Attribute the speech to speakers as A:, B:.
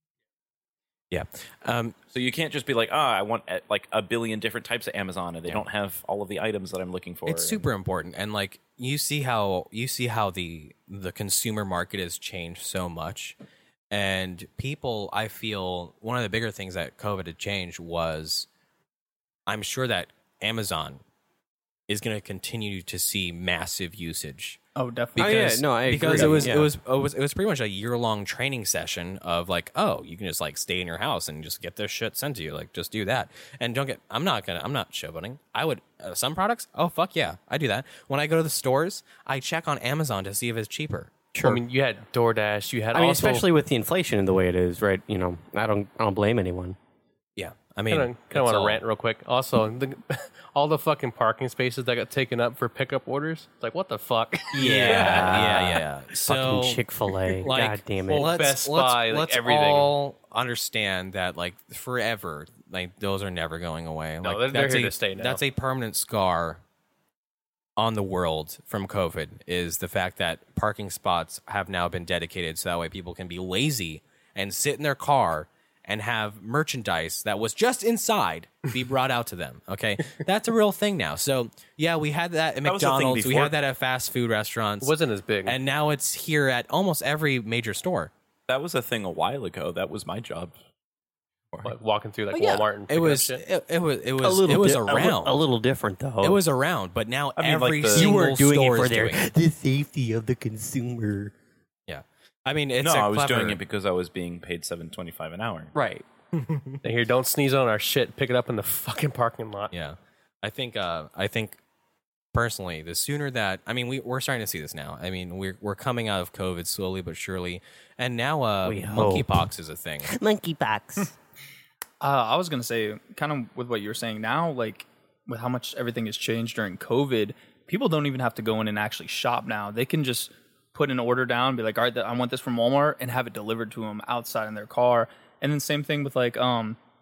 A: yeah. Um,
B: So you can't just be like, ah, I want uh, like a billion different types of Amazon, and they don't have all of the items that I'm looking for.
A: it's super important, and like you see how you see how the the consumer market has changed so much, and people. I feel one of the bigger things that COVID had changed was, I'm sure that Amazon is going to continue to see massive usage
C: oh, definitely.
D: Oh, yeah, no, I
A: because
D: agree.
A: it was
D: Yeah.
A: it was it was it was pretty much a year long training session of like oh you can just like stay in your house and just get this shit sent to you like just do that and don't get I'm not gonna I'm not showboating I would uh, some products oh fuck yeah I do that when I go to the stores I check on Amazon to see if it's cheaper
E: I mean, you had DoorDash. You had
D: I mean,
E: also
D: especially with the inflation and the way it is, right? You know, I don't I don't blame anyone.
A: yeah I mean
E: kind of
A: it's
E: want to
A: all-
E: rant real quick. Also, the, all the fucking parking spaces that got taken up for pickup orders. It's like what the fuck?
A: yeah yeah yeah, yeah. so
D: Fucking Chick Fil A.
A: like
D: God damn it.
A: let's,
E: Best
A: let's,
E: Buy, like,
A: let's
E: everything.
A: all understand that like forever like those are never going away like
E: they're- they're
A: that's
E: here
A: a,
E: to stay now.
A: that's a permanent scar on the world from covid is the fact that parking spots have now been dedicated so that way people can be lazy and sit in their car and have merchandise that was just inside be brought out to them. Okay, that's a real thing now. So yeah, we had that at
B: That was the thing
A: McDonald's. We
B: before.
A: had that at fast food restaurants.
E: It wasn't as big.
A: and now it's here at almost every major store.
B: That was a thing a while ago. That was my job.
E: like, walking through like
A: Yeah,
E: Walmart and
A: it
E: picking up
A: was
E: shit.
A: it, it was it was
D: a little
A: it was
D: di- a li-
A: around.
D: A, little different though.
A: it was around, but now
B: I mean, like
A: every
B: the-
A: single
B: You
A: store is doing it.
D: the safety of the consumer.
A: Yeah, I mean, it's
B: no,
A: a
B: I was
A: clever-
B: doing it because I was being paid seven twenty five an hour.
D: Right.
E: They hear, don't sneeze on our shit. Pick it up in the fucking parking lot.
A: Yeah, I think uh, I think personally, the sooner that I mean, we we're starting to see this now. I mean, we're we're coming out of COVID slowly but surely, and now uh,
D: We hope.
A: monkeypox is a thing.
D: Monkeypox.
C: Uh, I was gonna say, kind of with what you were saying now, like with how much everything has changed during COVID, people don't even have to go in and actually shop now. They can just put an order down, be like, all right, th- I want this from Walmart, and have it delivered to them outside in their car. And then same thing with like, um,